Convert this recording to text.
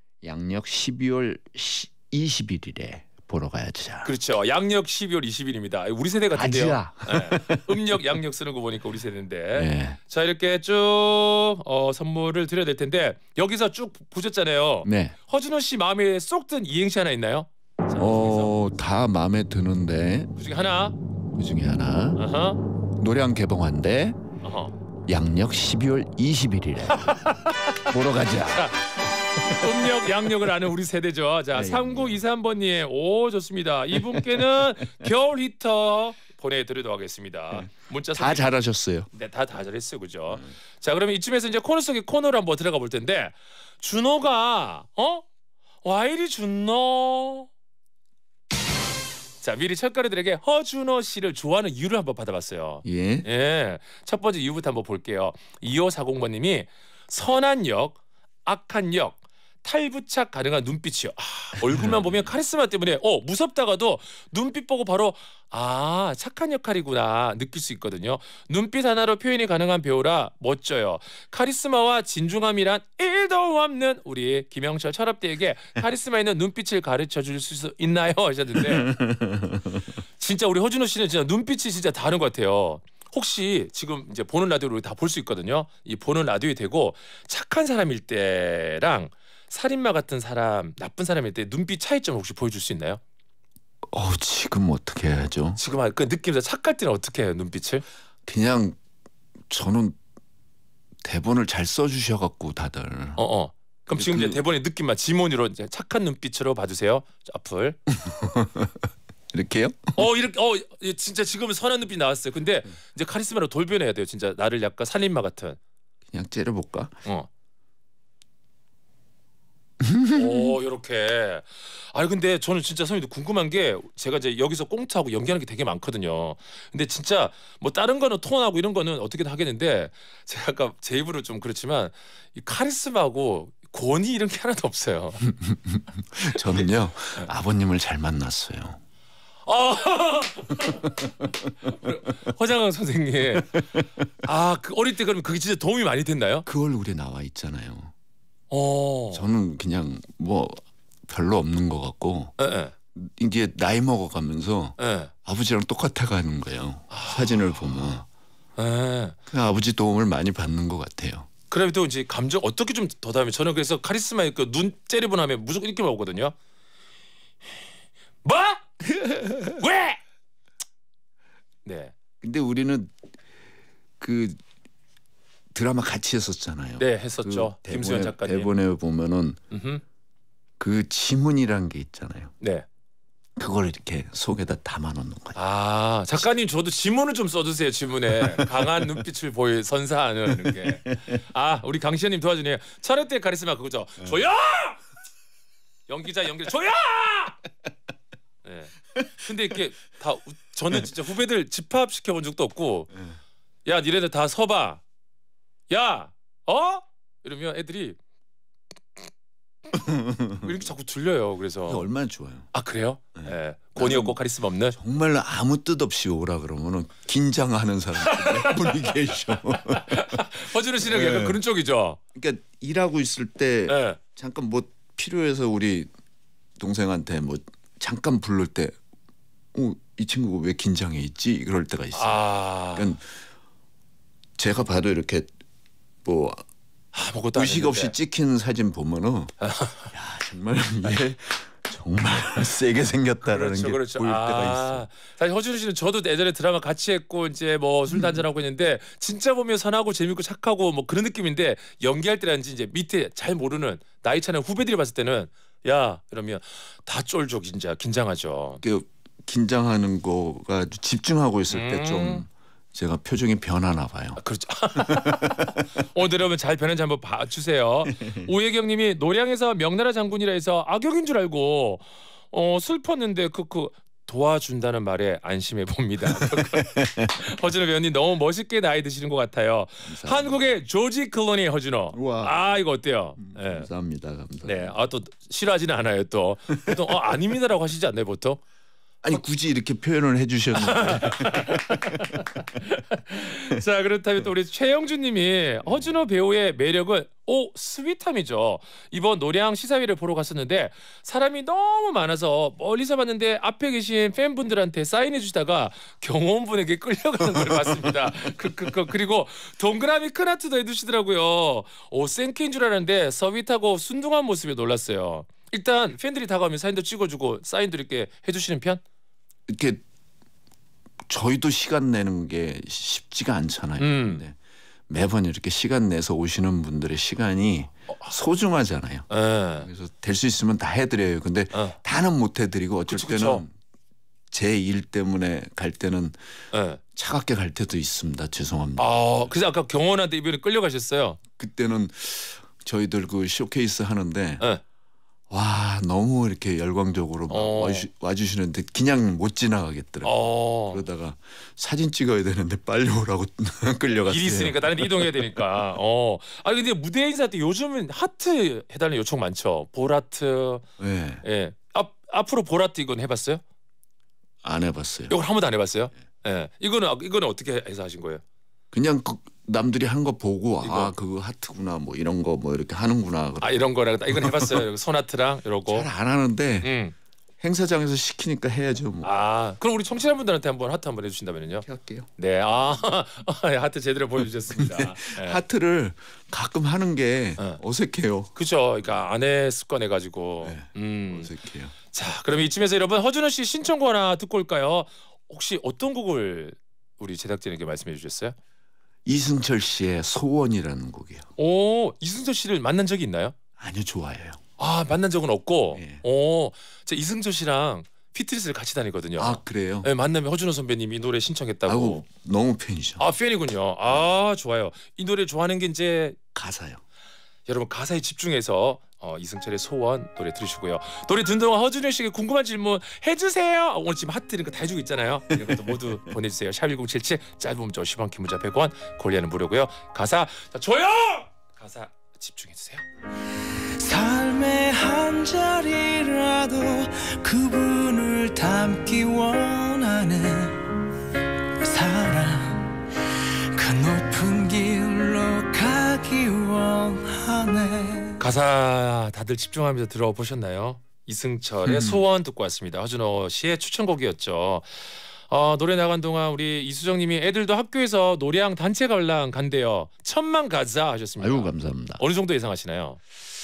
양력 12월 21일에 보러 가야지. 그렇죠. 양력 12월 20일입니다. 우리 세대 같은데요. 가지야. 네. 음력 양력 쓰는 거 보니까 우리 세대인데. 네. 자 이렇게 쭉 어, 선물을 드려야 될 텐데 여기서 쭉 보셨잖아요. 네. 허준호 씨 마음에 쏙 든 이행시 하나 있나요? 자, 어, 다 마음에 드는데 그 중에 하나. 그 중에 하나 어허. 노량 개봉한데 어허. 양력 12월 21일에 보러 가자. 음력 양력을 아는 우리 세대죠. 자, 네, 3923번님. 오, 좋습니다. 이분께는 겨울 히터 보내드리도록 하겠습니다. 문자 다 잘하셨어요. 네, 다, 다 잘했어요. 그죠? 자, 그러면 이쯤에서 이제 코너 속의 코너로 한번 들어가 볼 텐데, 준호가, 어? 와 이리 준노? 자, 미리 첫가루들에게 허준호 씨를 좋아하는 이유를 한번 받아봤어요. 예. 예. 첫 번째 이유부터 한번 볼게요. 2540번님이 선한 역, 악한 역, 탈부착 가능한 눈빛이요. 아, 얼굴만 보면 카리스마 때문에 어 무섭다가도 눈빛 보고 바로 아 착한 역할이구나 느낄 수 있거든요. 눈빛 하나로 표현이 가능한 배우라 멋져요. 카리스마와 진중함이란 1도 없는 우리 김영철 철업대에게 카리스마 있는 눈빛을 가르쳐 줄 수 있나요? 하셨는데 진짜 우리 허준호 씨는 진짜 눈빛이 진짜 다른 것 같아요. 혹시 지금 이제 보는 라디오를 다볼 수 있거든요. 이 보는 라디오에 대고 착한 사람일 때랑 살인마 같은 사람, 나쁜 사람일 때 눈빛 차이점 혹시 보여줄 수 있나요? 어, 지금 어떻게 해야죠? 지금 그 느낌에서 착할 때는 어떻게 해요 눈빛을? 그냥 저는 대본을 잘 써주셔갖고 다들 어 어. 그럼 지금 그- 이제 대본의 느낌만 지문으로 이제 착한 눈빛으로 봐주세요. 자, 앞을. 이렇게요? 어 이렇게 어 예, 진짜 지금은 선한 눈빛 나왔어요. 근데 이제 카리스마로 돌변해야 돼요. 진짜 나를 약간 살인마 같은. 그냥 째려볼까? 어. 오 이렇게. 아니 근데 저는 진짜 선생님도 궁금한 게 제가 이제 여기서 꽁트하고 연기하는 게 되게 많거든요. 근데 진짜 뭐 다른 거는 톤하고 이런 거는 어떻게든 하겠는데 제가 아까 제 입으로 좀 그렇지만 이 카리스마하고 권위 이런 게 하나도 없어요. 저는요 네. 아버님을 잘 만났어요. 아 허장강 선생님. 아 그 어릴 때 그럼 그게 진짜 도움이 많이 됐나요? 그 얼굴에 나와 있잖아요. 어. 저는 그냥 뭐 별로 없는 것 같고 예, 예, 이제 나이 먹어가면서 예. 아버지랑 똑같아 가는 거예요. 사진을 보면 예. 그 아버지 도움을 많이 받는 것 같아요. 그래도 이제 감정 어떻게 좀더 다면 저는 그래서 카리스마 있고 눈 째려본 하면 무조건 이렇게 나오거든요. 뭐? 왜? 네, 근데 우리는 그 드라마 같이 했었잖아요. 네 했었죠. 그 김수현 작가님. 대본에 보면은 음흠. 그 지문이란 게 있잖아요. 네. 그걸 이렇게 속에다 담아놓는 거예요. 아 작가님 저도 지문을 좀 써주세요. 지문에 강한 눈빛을 보이 선사하는 게. 아 우리 강시현님 도와주네요. 차례 때 카리스마 그거죠. 조용. 연기자 연기 조용. 네. 근데 이렇게 다 우- 저는 진짜 후배들 집합 시켜 본 적도 없고 야 니네들 다 서봐. 야 어? 이러면 애들이 이렇게 자꾸 들려요. 그래서 얼마나 좋아요. 아 그래요? 네. 예. 권위 없고 카리스마 없는. 정말 아무 뜻 없이 오라 그러면은 긴장하는 몇 분이 계셔. 허준호 씨는 약간 네. 그런 쪽이죠. 그러니까 일하고 있을 때 예. 잠깐 뭐 필요해서 우리 동생한테 뭐 잠깐 부를 때, 어, 이 친구가 왜 긴장해 있지? 그럴 때가 있어. 요 아, 그러니까 제가 봐도 이렇게 뭐 아무것도 안 의식 없이. 찍힌 사진 보면은 야 정말 얘 정말 세게 생겼다라는 그렇죠, 게 그렇죠. 보일 아, 때가 있어. 사실 허준호 씨는 저도 예전에 드라마 같이 했고 이제 뭐술 한잔 하고 있는데 진짜 보면 선하고 재밌고 착하고 뭐 그런 느낌인데 연기할 때라든지 이제 밑에 잘 모르는 나이 차는 후배들이 봤을 때는 야 이러면 다 쫄죠 진짜 긴장하죠. 그 긴장하는 거가 집중하고 있을 음. 때좀 제가 표정이 변하나 봐요. 아, 그렇죠. 오늘 여러분 잘 변한지 한번 봐주세요. 오혜경님이 노량에서 명나라 장군이라 해서 악역인 줄 알고 어 슬펐는데 그그 도와준다는 말에 안심해 봅니다. 허준호 배우님 너무 멋있게 나이 드시는 것 같아요. 한국의 조지 클로니 허준호. 우와. 아 이거 어때요? 예. 감사합니다. 감사합니다. 네, 아또 싫어하지는 않아요. 또 보통 어, 아닙니다라고 하시지 않나요, 보통? 아니 굳이 이렇게 표현을 해주셨는데 자 그렇다면 또 우리 최영준님이 허준호 배우의 매력은 오 스윗함이죠. 이번 노량 시사회를 보러 갔었는데 사람이 너무 많아서 멀리서 봤는데 앞에 계신 팬분들한테 사인해 주시다가 경호원분에게 끌려가는 걸 봤습니다. 그, 그, 그, 그리고 동그라미 큰 하트도 해두시더라고요. 오 생케인 줄 알았는데 서윗하고 순둥한 모습에 놀랐어요. 일단 팬들이 다가오면 사인도 찍어주고 사인도 이렇게 해주시는 편? 이렇게 저희도 시간 내는 게 쉽지가 않잖아요. 음. 근데 매번 이렇게 시간 내서 오시는 분들의 시간이 소중하잖아요. 예. 그래서 될 수 있으면 다 해드려요. 근데 어. 다는 못 해드리고 어쩔 그쵸. 때는 제 일 때문에 갈 때는 예. 차갑게 갈 때도 있습니다. 죄송합니다. 아, 그래서 아까 경호원한테 이번에 끌려가셨어요. 그때는 저희들 그 쇼케이스 하는데 예. 와 너무 이렇게 열광적으로 막 어. 와주, 와주시는데 그냥 못 지나가겠더라고요. 어. 그러다가 사진 찍어야 되는데 빨리 오라고 끌려갔어요. 일이 있으니까 다른 데 이동해야 되니까. 어. 아 근데 무대 인사 때 요즘은 하트 해달라는 요청 많죠. 보라트. 네, 예. 앞 앞으로 보라트 이건 해봤어요? 안 해봤어요. 이걸 한 번도 안 해봤어요? 예. 이거는 이거는 어떻게 해서 하신 거예요? 그냥 그 남들이 한 거 보고 이거. 아 그거 하트구나 뭐 이런 거 뭐 이렇게 하는구나. 아 이런 거랑 이건 해봤어요. 손하트랑 이러고. 잘 안 하는데 음. 행사장에서 시키니까 해야죠. 뭐. 아 그럼 우리 청취자분들한테 한번 하트 한번 해주신다면요? 할게요. 네. 아 하트 제대로 보여주셨습니다. 예. 하트를 가끔 하는 게 네. 어색해요. 그죠. 그러니까 아내 습관 해 가지고. 네. 음. 어색해요. 자, 그럼 이쯤에서 여러분 허준호 씨 신청곡 하나 듣고 올까요? 혹시 어떤 곡을 우리 제작진에게 말씀해 주셨어요? 이승철 씨의 소원이라는 곡이에요. 오, 이승철 씨를 만난 적이 있나요? 아니요 좋아해요. 아, 만난 적은 없고. 예. 오, 저 이승철 씨랑 피트니스를 같이 다니거든요. 아 그래요? 네, 만나면 허준호 선배님이 이 노래 신청했다고. 아우 너무 팬이죠. 아, 팬이군요. 아, 좋아요. 이 노래 좋아하는 게 이제 가사요. 여러분 가사에 집중해서 어, 이승철의 소원 노래 들으시고요. 노래 듣는 동안 허준현 씨에게 궁금한 질문 해주세요. 오늘 지금 하트 이런 거 다 해주고 있잖아요. 이런 것도 모두 보내주세요. 샵1077 짧은 문자 50원 긴 문자 100원 고리하는 무료고요. 가사 자, 조용! 가사 집중해주세요. 삶의 한 자리라도 그분을 담기 원하는 가사 다들 집중하면서 들어보셨나요? 이승철의 소원 듣고 왔습니다. 허준호 씨의 추천곡이었죠. 어, 노래 나간 동안 우리 이수정님이 애들도 학교에서 노래랑 단체 관람 간대요. 천만 가자 하셨습니다. 아유 감사합니다. 어느 정도 예상하시나요?